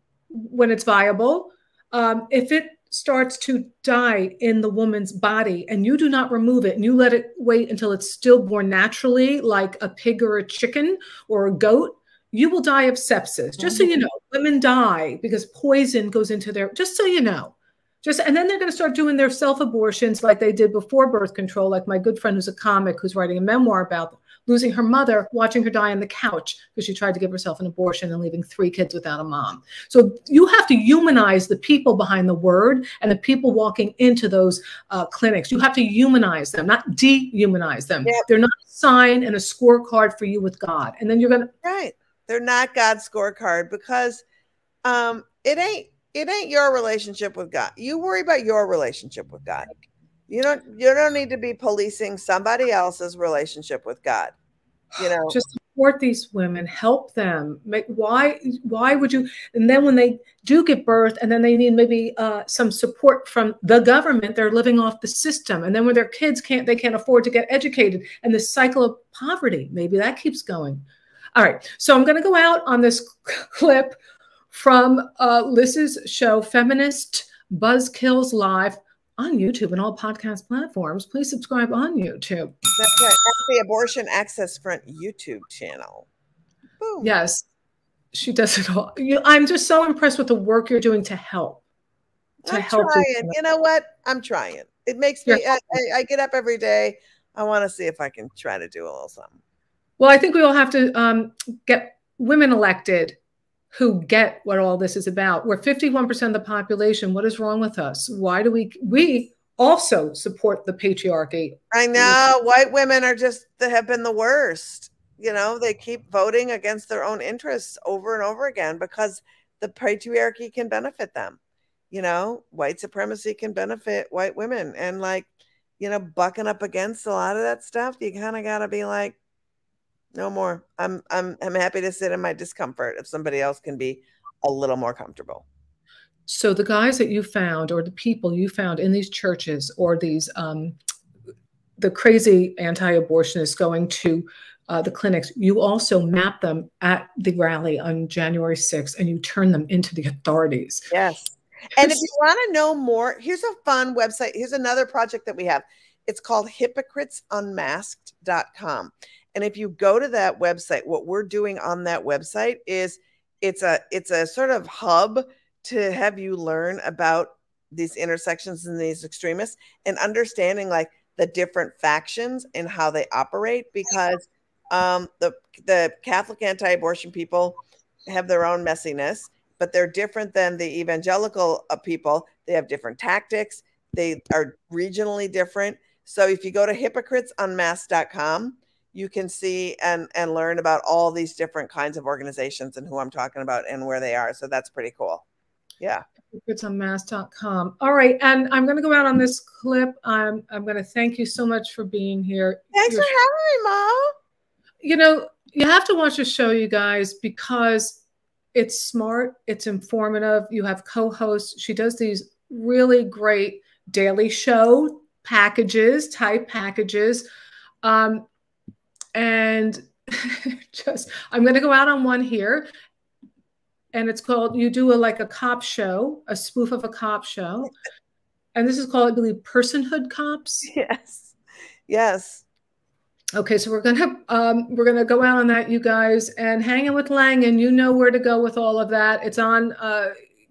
when it's viable, um, if it starts to die in the woman's body and you do not remove it and you let it wait until it's stillborn naturally, like a pig or a chicken or a goat, you will die of sepsis. Just so you know, women die because poison goes into their. Just so you know. Just and then they're going to start doing their self abortions like they did before birth control. Like my good friend who's a comic who's writing a memoir about losing her mother, watching her die on the couch because she tried to give herself an abortion and leaving three kids without a mom. So you have to humanize the people behind the word and the people walking into those uh, clinics. You have to humanize them, not dehumanize them. Yep. They're not a sign and a scorecard for you with God. And then you're going to Right. They're not God's scorecard because um it ain't it ain't your relationship with God. You worry about your relationship with God. You don't you don't need to be policing somebody else's relationship with God. You know, just support these women help them make why why would you and then when they do give birth and then they need maybe uh, some support from the government they're living off the system and then when their kids can't they can't afford to get educated and the cycle of poverty maybe that keeps going all right so i'm going to go out on this clip from uh, lizz's show feminist buzzkills live on youtube and all podcast platforms please subscribe on youtube that's right. That's the Abortion Access Front YouTube channel. Boom. Yes, she does it all. You, I'm just so impressed with the work you're doing to help. To I'm help. trying. You know what? I'm trying. It makes me. I, I, I get up every day. I want to see if I can try to do a little something. Well, I think we all have to um, get women elected who get what all this is about. We're 51% of the population. What is wrong with us? Why do we we also support the patriarchy? I know white women are just have been the worst. You know, they keep voting against their own interests over and over again because the patriarchy can benefit them. You know, white supremacy can benefit white women and like, you know, bucking up against a lot of that stuff, you kind of got to be like no more. I'm I'm I'm happy to sit in my discomfort if somebody else can be a little more comfortable. So the guys that you found, or the people you found in these churches, or these um, the crazy anti-abortionists going to uh, the clinics, you also map them at the rally on January 6th, and you turn them into the authorities. Yes. And if you want to know more, here's a fun website. Here's another project that we have. It's called hypocritesunmasked.com. And if you go to that website, what we're doing on that website is it's a it's a sort of hub to have you learn about these intersections and these extremists and understanding like the different factions and how they operate because um, the the Catholic anti-abortion people have their own messiness, but they're different than the evangelical uh, people. They have different tactics. They are regionally different. So if you go to hypocritesunmasked.com, you can see and and learn about all these different kinds of organizations and who I'm talking about and where they are. So that's pretty cool. Yeah. It's unmasked.com. All right. And I'm going to go out on this clip. I'm, I'm going to thank you so much for being here. Thanks You're, for having me, Mom. You know, you have to watch the show, you guys, because it's smart, it's informative. You have co hosts. She does these really great daily show packages, type packages. Um, and just i'm going to go out on one here and it's called you do a like a cop show a spoof of a cop show. And this is called i believe personhood cops. Yes. Yes. Okay so we're gonna um, we're gonna go out on that you guys and hanging with langan you know where to go with all of that. It's on uh,